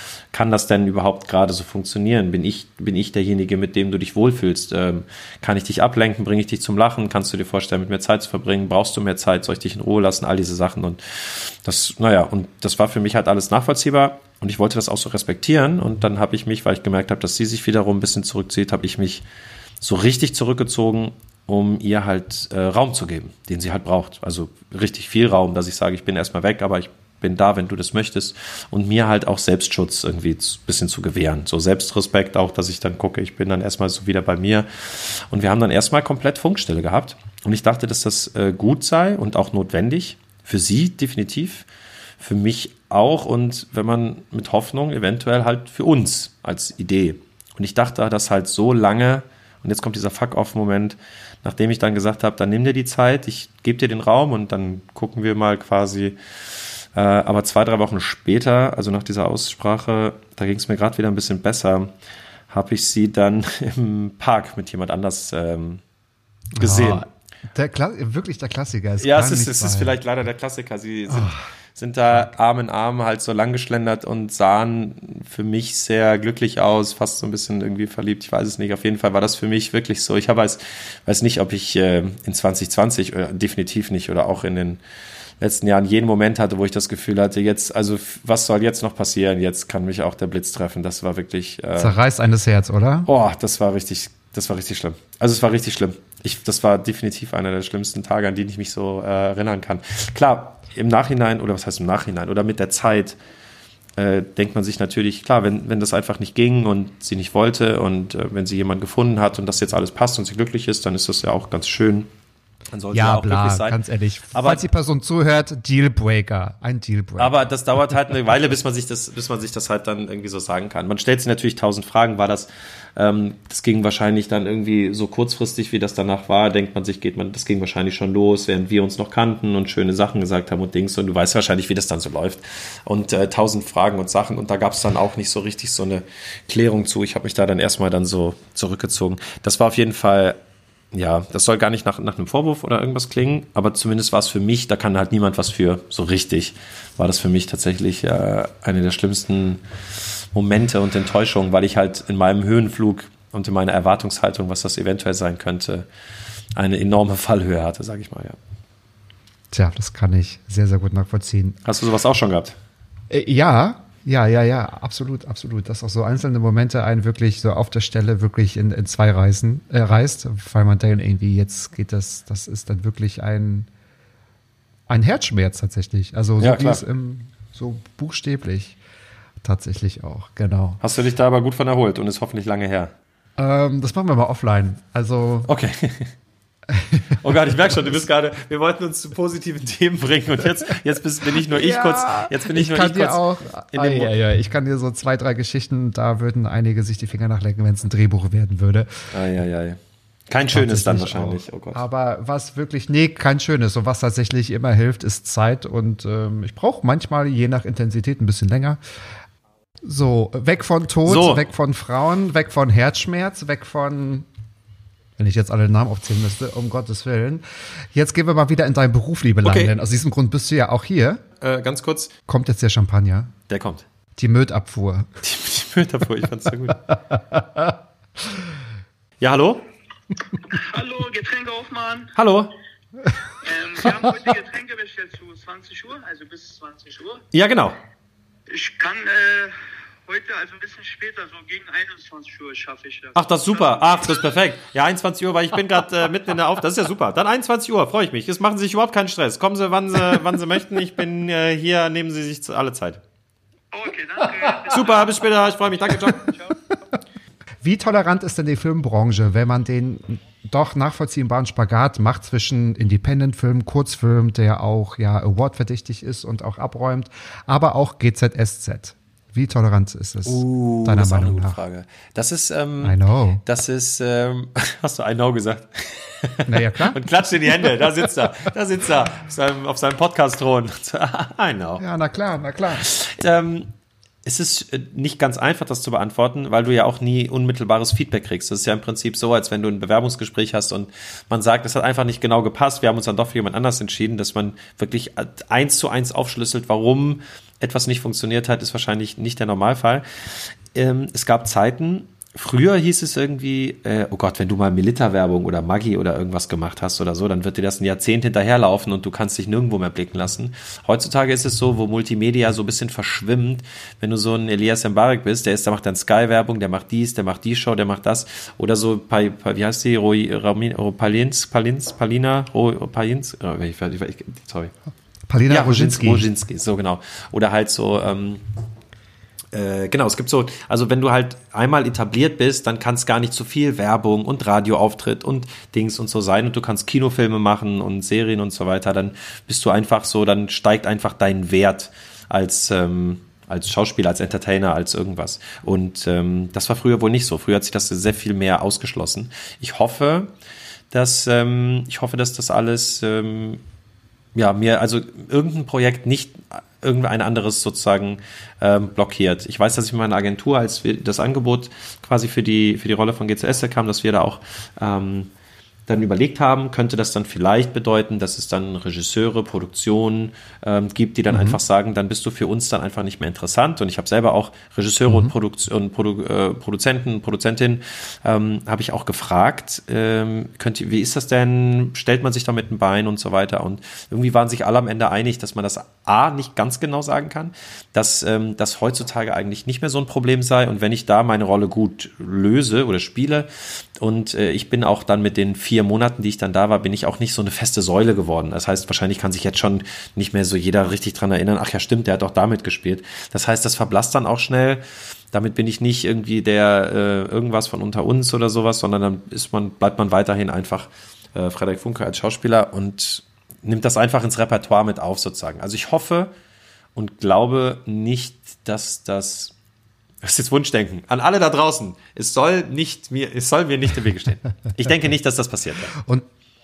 Kann das denn überhaupt gerade so funktionieren? Bin ich, bin ich derjenige, mit dem du dich wohlfühlst? Ähm, kann ich dich ablenken? Bringe ich dich zum Lachen? Kannst du dir vorstellen, mit mir Zeit zu verbringen? Brauchst du mehr Zeit? Soll ich dich in Ruhe lassen? All diese Sachen. Und das, naja, und das war für mich halt alles nachvollziehbar und ich wollte das auch so respektieren. Und dann habe ich mich, weil ich gemerkt habe, dass sie sich wiederum ein bisschen zurückzieht, habe ich mich so richtig zurückgezogen, um ihr halt äh, Raum zu geben, den sie halt braucht. Also richtig viel Raum, dass ich sage, ich bin erstmal weg, aber ich bin da, wenn du das möchtest. Und mir halt auch Selbstschutz irgendwie ein bisschen zu gewähren. So Selbstrespekt auch, dass ich dann gucke, ich bin dann erstmal so wieder bei mir. Und wir haben dann erstmal komplett Funkstille gehabt. Und ich dachte, dass das äh, gut sei und auch notwendig. Für sie definitiv, für mich auch und wenn man mit Hoffnung eventuell halt für uns als Idee. Und ich dachte das halt so lange, und jetzt kommt dieser Fuck-off-Moment, nachdem ich dann gesagt habe, dann nimm dir die Zeit, ich gebe dir den Raum und dann gucken wir mal quasi. Äh, aber zwei, drei Wochen später, also nach dieser Aussprache, da ging es mir gerade wieder ein bisschen besser, habe ich sie dann im Park mit jemand anders ähm, gesehen. Oh, der wirklich der Klassiker. Es ja, es ist, es ist vielleicht leider der Klassiker. Sie sind, oh, sind da Arm in Arm halt so lang geschlendert und sahen für mich sehr glücklich aus, fast so ein bisschen irgendwie verliebt. Ich weiß es nicht. Auf jeden Fall war das für mich wirklich so. Ich weiß, weiß nicht, ob ich äh, in 2020 oder definitiv nicht oder auch in den letzten Jahren jeden Moment hatte, wo ich das Gefühl hatte, jetzt, also was soll jetzt noch passieren? Jetzt kann mich auch der Blitz treffen. Das war wirklich. Äh, Zerreißt eines Herz, oder? Oh, das war richtig, das war richtig schlimm. Also es war richtig schlimm ich, das war definitiv einer der schlimmsten Tage, an die ich mich so äh, erinnern kann. Klar, im Nachhinein, oder was heißt im Nachhinein, oder mit der Zeit, äh, denkt man sich natürlich, klar, wenn, wenn das einfach nicht ging und sie nicht wollte und äh, wenn sie jemanden gefunden hat und das jetzt alles passt und sie glücklich ist, dann ist das ja auch ganz schön. Dann sollte ja, auch bla, sein. ganz ehrlich. Aber, Falls die Person zuhört, Dealbreaker, ein Dealbreaker. Aber das dauert halt eine Weile, bis man sich das, bis man sich das halt dann irgendwie so sagen kann. Man stellt sich natürlich tausend Fragen. War das, ähm, das ging wahrscheinlich dann irgendwie so kurzfristig, wie das danach war, denkt man sich, geht man, das ging wahrscheinlich schon los, während wir uns noch kannten und schöne Sachen gesagt haben und Dings. Und du weißt wahrscheinlich, wie das dann so läuft. Und äh, tausend Fragen und Sachen. Und da gab es dann auch nicht so richtig so eine Klärung zu. Ich habe mich da dann erstmal dann so zurückgezogen. Das war auf jeden Fall ja, das soll gar nicht nach, nach einem Vorwurf oder irgendwas klingen, aber zumindest war es für mich, da kann halt niemand was für, so richtig, war das für mich tatsächlich äh, eine der schlimmsten Momente und Enttäuschungen, weil ich halt in meinem Höhenflug und in meiner Erwartungshaltung, was das eventuell sein könnte, eine enorme Fallhöhe hatte, sage ich mal, ja. Tja, das kann ich sehr, sehr gut nachvollziehen. Hast du sowas auch schon gehabt? Äh, ja, ja, ja, ja, absolut, absolut. Dass auch so einzelne Momente einen wirklich so auf der Stelle wirklich in, in zwei Reisen äh, reißt, weil man denkt, irgendwie, jetzt geht das, das ist dann wirklich ein, ein Herzschmerz tatsächlich. Also so ja, wie es im, so buchstäblich tatsächlich auch, genau. Hast du dich da aber gut von erholt und ist hoffentlich lange her? Ähm, das machen wir mal offline. Also. Okay. Oh Gott, ich merke schon, du bist gerade, wir wollten uns zu positiven Themen bringen und jetzt, jetzt bin ich nur ich ja, kurz, jetzt bin ich, ich nur ich kurz. Auch, in ah, ja, ja, ich kann dir so zwei, drei Geschichten, da würden einige sich die Finger nachlecken, wenn es ein Drehbuch werden würde. Ah, ja, ja. Kein schönes dann wahrscheinlich, oh Gott. Aber was wirklich, nee, kein schönes. Und was tatsächlich immer hilft, ist Zeit. Und ähm, ich brauche manchmal, je nach Intensität, ein bisschen länger. So, weg von Tod, so. weg von Frauen, weg von Herzschmerz, weg von wenn ich jetzt alle Namen aufzählen müsste, um Gottes Willen. Jetzt gehen wir mal wieder in deinen Beruf, liebe Okay. Denn aus diesem Grund bist du ja auch hier. Äh, ganz kurz, Kommt jetzt der Champagner, der kommt. die Mödabfuhr. Die, die Müllabfuhr, ich fand's so gut. Ja, hallo? Hallo, Getränkeaufmann. Hallo? Ähm, wir haben heute Getränke bestellt zu 20 Uhr, also bis 20 Uhr. Ja, genau. Ich kann äh, heute, also ein bisschen später, so gegen 21 Uhr schaffe ich das. Ach, das ist super. Ach, das ist perfekt. Ja, 21 Uhr, weil ich bin gerade äh, mitten in der Auf. Das ist ja super. Dann 21 Uhr, freue ich mich. Jetzt machen Sie sich überhaupt keinen Stress. Kommen Sie, wann Sie, wann Sie möchten. Ich bin äh, hier, nehmen Sie sich zu- alle Zeit. Okay, danke. Super, bis später. Ich freue mich. Danke, ciao. Wie tolerant ist denn die Filmbranche, wenn man den doch nachvollziehbaren Spagat macht zwischen Independent-Film, Kurzfilm, der auch ja Award-verdächtig ist und auch abräumt, aber auch GZSZ? Wie tolerant ist es deiner das ist auch eine Meinung gute nach? Frage. Das ist, ähm, I know. das ist, ähm, hast du I know gesagt? Naja, klar. Und klatscht in die Hände. Da sitzt er. Da sitzt er auf seinem, auf seinem Podcast-Thron. I know. Ja, na klar, na klar. Ähm, es ist äh, nicht ganz einfach, das zu beantworten, weil du ja auch nie unmittelbares Feedback kriegst. Das ist ja im Prinzip so, als wenn du ein Bewerbungsgespräch hast und man sagt, es hat einfach nicht genau gepasst. Wir haben uns dann doch für jemand anders entschieden, dass man wirklich eins zu eins aufschlüsselt, warum etwas nicht funktioniert hat, ist wahrscheinlich nicht der Normalfall. Ähm, es gab Zeiten, Früher hieß es irgendwie, äh, oh Gott, wenn du mal Milita-Werbung oder Maggi oder irgendwas gemacht hast oder so, dann wird dir das ein Jahrzehnt hinterherlaufen und du kannst dich nirgendwo mehr blicken lassen. Heutzutage ist es so, wo Multimedia so ein bisschen verschwimmt, wenn du so ein Elias Mbarek bist, der ist, der macht dann Sky-Werbung, der macht dies, der macht die Show, der macht das. Oder so, wie heißt die, Roi, Ramin, Palins, Palins, Palina, Ro, Palins, oh, sorry. Palina Ja, Roginski. Roginski, so genau. Oder halt so, ähm, äh, genau, es gibt so, also wenn du halt einmal etabliert bist, dann kann es gar nicht zu viel Werbung und Radioauftritt und Dings und so sein und du kannst Kinofilme machen und Serien und so weiter, dann bist du einfach so, dann steigt einfach dein Wert als, ähm, als Schauspieler, als Entertainer, als irgendwas. Und ähm, das war früher wohl nicht so. Früher hat sich das sehr viel mehr ausgeschlossen. Ich hoffe, dass ähm, ich hoffe, dass das alles ähm, ja, mir also irgendein Projekt nicht irgendein anderes sozusagen ähm, blockiert. Ich weiß, dass ich mit meiner Agentur, als wir das Angebot quasi für die für die Rolle von GCS kam, dass wir da auch ähm, dann überlegt haben, könnte das dann vielleicht bedeuten, dass es dann Regisseure, Produktionen ähm, gibt, die dann einfach sagen, dann bist du für uns dann einfach nicht mehr interessant. Und ich habe selber auch Regisseure und, Produkt und Produ äh, Produzenten, Produzentin, ähm, habe ich auch gefragt, ähm, könnt ihr, wie ist das denn? Stellt man sich da mit ein Bein und so weiter? Und irgendwie waren sich alle am Ende einig, dass man das A nicht ganz genau sagen kann, dass ähm, das heutzutage eigentlich nicht mehr so ein Problem sei. Und wenn ich da meine Rolle gut löse oder spiele, und äh, ich bin auch dann mit den vier Monaten, die ich dann da war, bin ich auch nicht so eine feste Säule geworden. Das heißt, wahrscheinlich kann sich jetzt schon nicht mehr so jeder richtig dran erinnern, ach ja, stimmt, der hat auch damit gespielt. Das heißt, das verblasst dann auch schnell. Damit bin ich nicht irgendwie der äh, irgendwas von unter uns oder sowas, sondern dann ist man, bleibt man weiterhin einfach äh, Frederik Funke als Schauspieler und nimmt das einfach ins Repertoire mit auf, sozusagen. Also ich hoffe und glaube nicht, dass das das ist jetzt Wunschdenken. An alle da draußen. Es soll nicht mir, es soll mir nicht im Wege stehen. Ich denke nicht, dass das passiert. wird. Und